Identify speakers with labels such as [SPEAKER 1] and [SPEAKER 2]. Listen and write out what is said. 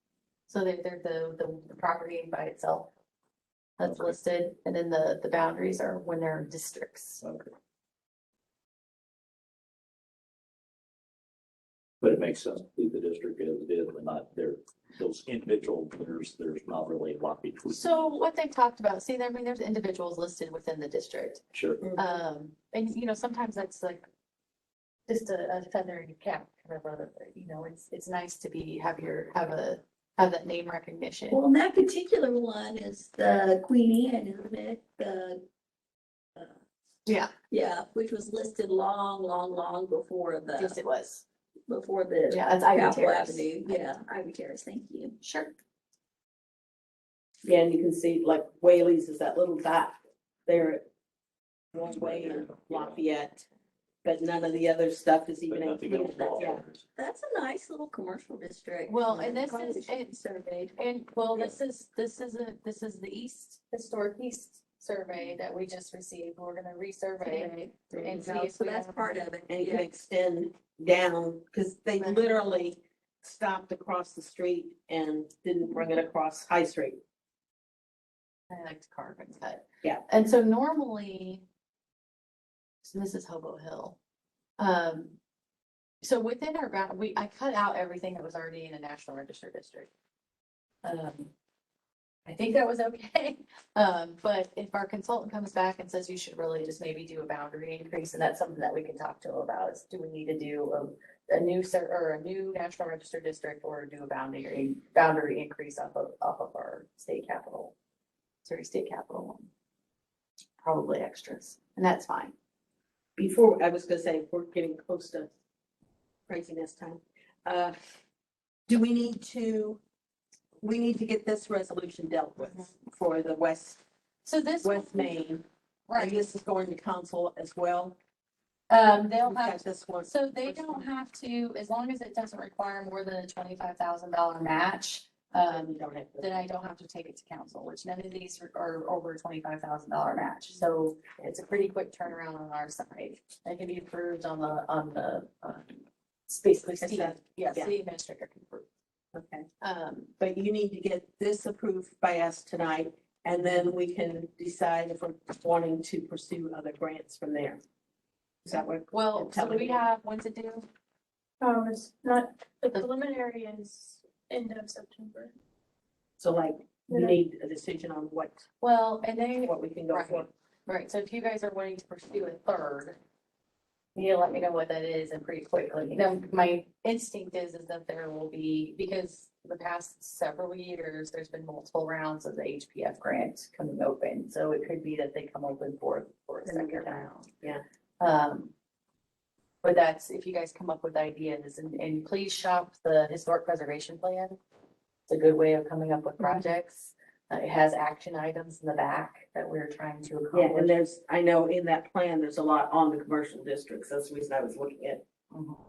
[SPEAKER 1] So they're, they're the, the- the property by itself. That's
[SPEAKER 2] Okay.
[SPEAKER 1] listed, and then the, the boundaries are when they're districts.
[SPEAKER 2] Okay. But it makes sense to leave the district as it is, but not there, those individual, there's, there's not really a lot between.
[SPEAKER 1] So what they talked about, see, I mean, there's individuals listed within the district.
[SPEAKER 2] Sure,
[SPEAKER 1] Um, and you know, sometimes that's like just a, a feather in your cap, kind of, a- you know, it's, it's nice to be, have your, have a, have that name recognition.
[SPEAKER 3] Well, and that particular one is the Queen Anne, isn't it? The,
[SPEAKER 1] Yeah,
[SPEAKER 3] yeah, which was listed long, long, long before
[SPEAKER 1] yes,
[SPEAKER 3] the,
[SPEAKER 1] it was.
[SPEAKER 3] before the
[SPEAKER 1] Yeah, that's Ivy
[SPEAKER 3] Capitol
[SPEAKER 1] Terrace.
[SPEAKER 3] Avenue. Yeah, Ivy Terrace, thank you.
[SPEAKER 1] Sure.
[SPEAKER 4] Yeah, and you can see like Whaley's is that little dot there. at One way in Lafayette, but none of the other stuff is
[SPEAKER 2] but
[SPEAKER 4] even
[SPEAKER 2] nothing else.
[SPEAKER 4] included. Yeah.
[SPEAKER 3] That's a nice little commercial district.
[SPEAKER 1] Well, and
[SPEAKER 3] Yeah,
[SPEAKER 1] this
[SPEAKER 3] probably
[SPEAKER 1] is-
[SPEAKER 3] should be
[SPEAKER 1] it-
[SPEAKER 3] Surveyed.
[SPEAKER 1] And well, this is, this is a, this is the east, historic east survey that we just received. We're gonna resurvey. And see
[SPEAKER 3] No,
[SPEAKER 1] if
[SPEAKER 3] So
[SPEAKER 1] we
[SPEAKER 3] that's
[SPEAKER 1] have-
[SPEAKER 3] part of it.
[SPEAKER 4] And you can
[SPEAKER 3] Yeah.
[SPEAKER 4] extend down, because they
[SPEAKER 1] Right.
[SPEAKER 4] literally stopped across the street and didn't bring it across High Street.
[SPEAKER 1] I like to carve and cut.
[SPEAKER 4] Yeah.
[SPEAKER 1] And so normally, so this is Hobo Hill. Um, so within our bound, we, I cut out everything that was already in a national register district. Um, I think that was okay. Um, but if our consultant comes back and says you should really just maybe do a boundary increase, and that's something that we can talk to them about, is do we need to do a, a new ser, or a new national register district or do a boundary, boundary increase off of, off of our state capital? Missouri State Capitol one. Probably extras, and that's fine.
[SPEAKER 4] Before, I was gonna say, we're getting close to craziness time. Uh, Do we need to, we need to get this resolution dealt with for the West,
[SPEAKER 1] So this.
[SPEAKER 4] West Main. And
[SPEAKER 1] Right,
[SPEAKER 4] this is going to council as well.
[SPEAKER 1] um, they'll
[SPEAKER 4] We've
[SPEAKER 1] have,
[SPEAKER 4] got This one.
[SPEAKER 1] so they don't have to, as long as it doesn't require more than a twenty-five thousand dollar match, um,
[SPEAKER 4] don't have to-
[SPEAKER 1] then I don't have to take it to council, which none of these are- are over a twenty-five thousand dollar match. So it's a pretty quick turnaround on our side. That can be approved on the, on the, um, it's basically, city-
[SPEAKER 4] Consent,
[SPEAKER 1] yeah,
[SPEAKER 4] yeah.
[SPEAKER 1] city administrator can approve.
[SPEAKER 4] Okay,
[SPEAKER 1] Um,
[SPEAKER 4] but you need to get this approved by us tonight, and then we can decide if we're wanting to pursue other grants from there. Is that what?
[SPEAKER 1] well,
[SPEAKER 4] And
[SPEAKER 1] so
[SPEAKER 4] tell me.
[SPEAKER 1] we have, when's it due?
[SPEAKER 5] Um, it's not, the
[SPEAKER 1] The-
[SPEAKER 5] preliminary is end of September.
[SPEAKER 4] So like, we
[SPEAKER 5] Yeah.
[SPEAKER 4] need a decision on what,
[SPEAKER 1] Well, and they,
[SPEAKER 4] what we can go for.
[SPEAKER 1] Right, so if you guys are wanting to pursue a third, you need to let me know what that is and pretty quickly. Now, my instinct is, is that there will be, because the past several years, there's been multiple rounds of the HPF grant coming open. So it could be that they come open for, for a second round.
[SPEAKER 4] Yeah.
[SPEAKER 1] Um, but that's, if you guys come up with ideas and, and please shop the historic preservation plan. It's a good way of coming up
[SPEAKER 4] Mm-hmm.
[SPEAKER 1] with projects. Uh, It has action items in the back that we're trying to
[SPEAKER 4] Yeah, and
[SPEAKER 1] accomplish.
[SPEAKER 4] there's, I know in that plan, there's a lot on the commercial districts. That's the reason I was looking at
[SPEAKER 1] Mhm.